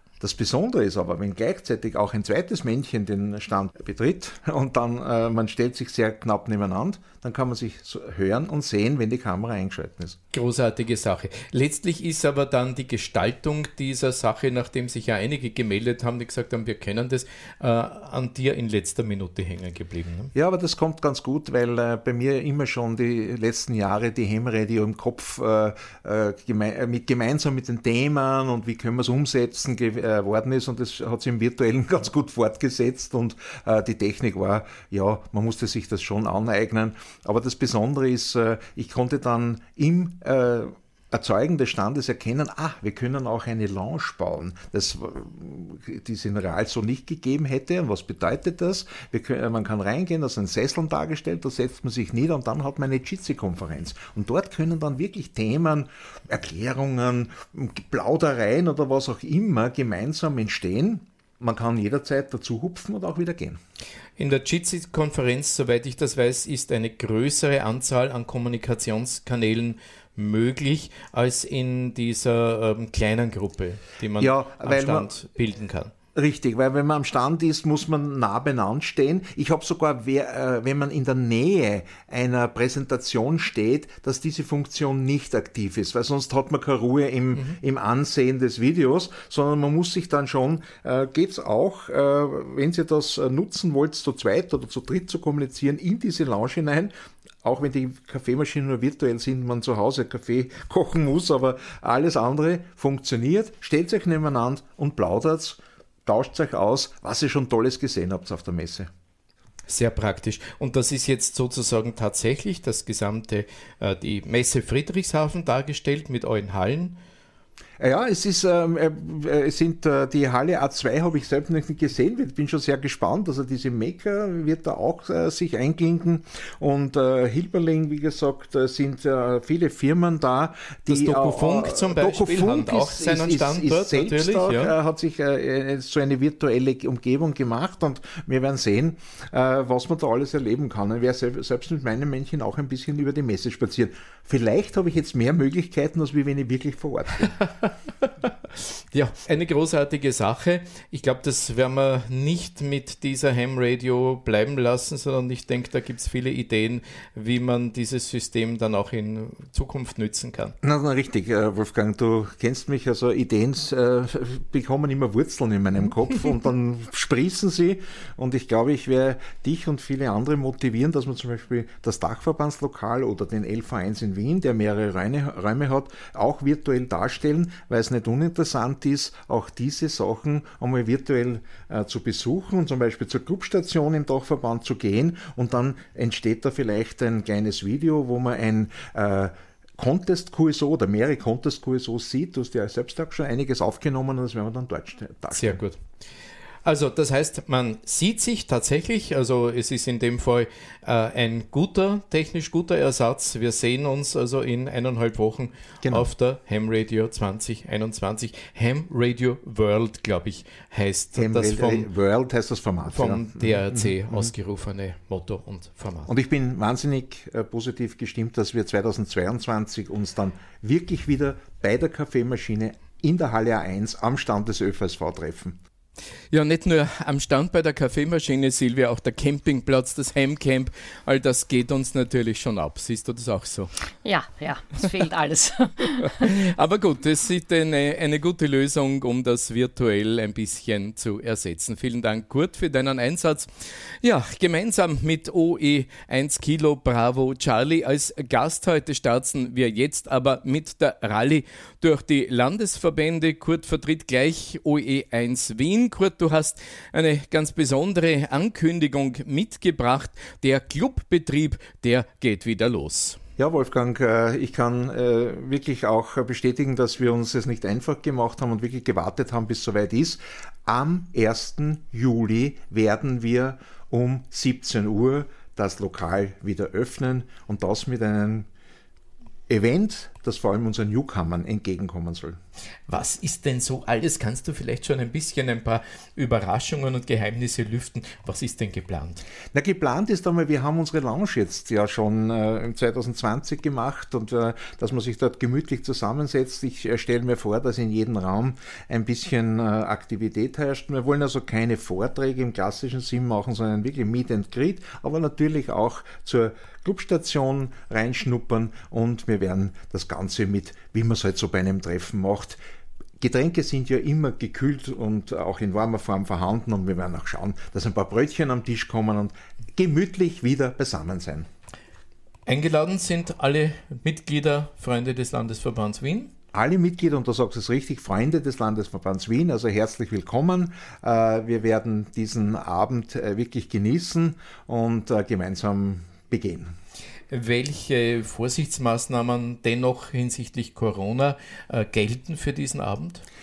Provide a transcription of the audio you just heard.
Das Besondere ist aber, wenn gleichzeitig auch ein zweites Männchen den Stand betritt und dann äh, man stellt sich sehr knapp nebeneinander, dann kann man sich so hören und sehen, wenn die Kamera eingeschaltet ist. Großartige Sache. Letztlich ist aber dann die Gestaltung dieser Sache, nachdem sich ja einige gemeldet haben, die gesagt haben, wir kennen das, äh, an dir in letzter Minute hängen geblieben. Ne? Ja, aber das kommt ganz gut, weil äh, bei mir immer schon die letzten Jahre die Hemradio im Kopf äh, äh, geme äh, mit gemeinsam mit den Themen und wie können wir es umsetzen geworden ist und das hat sich im Virtuellen ganz gut fortgesetzt und die Technik war, ja, man musste sich das schon aneignen. Aber das Besondere ist, ich konnte dann im äh, Erzeugen des Standes erkennen, ah, wir können auch eine Lounge bauen, das, die es in Real so nicht gegeben hätte. Und was bedeutet das? Können, man kann reingehen, da sind Sesseln dargestellt, da setzt man sich nieder und dann hat man eine Jitsi-Konferenz. Und dort können dann wirklich Themen, Erklärungen, Plaudereien oder was auch immer gemeinsam entstehen. Man kann jederzeit dazu hupfen und auch wieder gehen. In der Jitsi-Konferenz, soweit ich das weiß, ist eine größere Anzahl an Kommunikationskanälen möglich als in dieser ähm, kleinen Gruppe, die man ja, am Stand man, bilden kann. Richtig, weil wenn man am Stand ist, muss man nah beieinander stehen. Ich habe sogar, äh, wenn man in der Nähe einer Präsentation steht, dass diese Funktion nicht aktiv ist, weil sonst hat man keine Ruhe im, mhm. im Ansehen des Videos, sondern man muss sich dann schon, äh, geht's auch, äh, wenn Sie das äh, nutzen wollt, zu zweit oder zu dritt zu kommunizieren, in diese Lounge hinein, auch wenn die Kaffeemaschinen nur virtuell sind, man zu Hause Kaffee kochen muss, aber alles andere funktioniert. Stellt euch nebeneinander und plaudert, tauscht euch aus, was ihr schon Tolles gesehen habt auf der Messe. Sehr praktisch. Und das ist jetzt sozusagen tatsächlich das gesamte, äh, die Messe Friedrichshafen dargestellt mit euren Hallen ja, es ist, ähm, äh, äh, es sind äh, die Halle A2 habe ich selbst noch nicht gesehen. Ich bin schon sehr gespannt. Also diese Maker wird da auch äh, sich einklinken und äh, Hilberling, wie gesagt, äh, sind äh, viele Firmen da. Die, das Dokufunk zum Beispiel Dokufunk hat auch seinen Standort ist, ist selbst auch, ja. hat sich so eine virtuelle Umgebung gemacht und wir werden sehen, was man da alles erleben kann. Ich werde selbst mit meinem Männchen auch ein bisschen über die Messe spazieren. Vielleicht habe ich jetzt mehr Möglichkeiten, als wenn ich wirklich vor Ort bin. ja, eine großartige Sache. Ich glaube, das werden wir nicht mit dieser Ham Radio bleiben lassen, sondern ich denke, da gibt es viele Ideen, wie man dieses System dann auch in Zukunft nützen kann. Na, na richtig, äh, Wolfgang, du kennst mich, also Ideen äh, bekommen immer Wurzeln in meinem Kopf und dann sprießen sie und ich glaube, ich werde dich und viele andere motivieren, dass man zum Beispiel das Dachverbandslokal oder den LV1 in Wien, der mehrere Räume hat, auch virtuell darstellen, weil es nicht uninteressant ist, auch diese Sachen einmal virtuell äh, zu besuchen und zum Beispiel zur Clubstation im Dachverband zu gehen und dann entsteht da vielleicht ein kleines Video, wo man ein äh, Contest QSO oder mehrere Contest QSO sieht. Du hast ja selbst auch schon einiges aufgenommen und das werden wir dann dort darstellen. Sehr gut. Also das heißt, man sieht sich tatsächlich, also es ist in dem Fall äh, ein guter, technisch guter Ersatz. Wir sehen uns also in eineinhalb Wochen genau. auf der Ham Radio 2021. Ham Radio World, glaube ich, heißt Ham das vom, World heißt das Format. Vom ja. DRC mhm. mhm. ausgerufene Motto und Format. Und ich bin wahnsinnig äh, positiv gestimmt, dass wir 2022 uns dann wirklich wieder bei der Kaffeemaschine in der Halle A1 am Stand des ÖVSV treffen. Ja, nicht nur am Stand bei der Kaffeemaschine, Silvia, auch der Campingplatz, das Heimcamp, all das geht uns natürlich schon ab. Siehst du das auch so? Ja, ja, es fehlt alles. Aber gut, es ist eine, eine gute Lösung, um das virtuell ein bisschen zu ersetzen. Vielen Dank, Kurt, für deinen Einsatz. Ja, gemeinsam mit OE 1 Kilo Bravo Charlie als Gast heute starten wir jetzt aber mit der Rallye durch die Landesverbände. Kurt vertritt gleich OE 1 Kurt, du hast eine ganz besondere Ankündigung mitgebracht. Der Clubbetrieb, der geht wieder los. Ja, Wolfgang, äh, ich kann äh, wirklich auch bestätigen, dass wir uns es nicht einfach gemacht haben und wirklich gewartet haben, bis es soweit ist. Am 1. Juli werden wir um 17 Uhr das Lokal wieder öffnen und das mit einem Event, das vor allem unseren Newcomern entgegenkommen soll. Was ist denn so alles? Kannst du vielleicht schon ein bisschen ein paar Überraschungen und Geheimnisse lüften? Was ist denn geplant? Na, geplant ist einmal, wir haben unsere Lounge jetzt ja schon äh, 2020 gemacht und äh, dass man sich dort gemütlich zusammensetzt. Ich äh, stelle mir vor, dass in jedem Raum ein bisschen äh, Aktivität herrscht. Wir wollen also keine Vorträge im klassischen Sinn machen, sondern wirklich Meet and Greet, aber natürlich auch zur Clubstation reinschnuppern und wir werden das Ganze mit, wie man es halt so bei einem Treffen macht, Getränke sind ja immer gekühlt und auch in warmer Form vorhanden und wir werden auch schauen, dass ein paar Brötchen am Tisch kommen und gemütlich wieder beisammen sein. Eingeladen sind alle Mitglieder, Freunde des Landesverbands Wien. Alle Mitglieder, und da sagst du es richtig, Freunde des Landesverbands Wien, also herzlich willkommen. Äh, wir werden diesen Abend äh, wirklich genießen und äh, gemeinsam begehen welche Vorsichtsmaßnahmen dennoch hinsichtlich Corona äh, gelten für diesen Abend?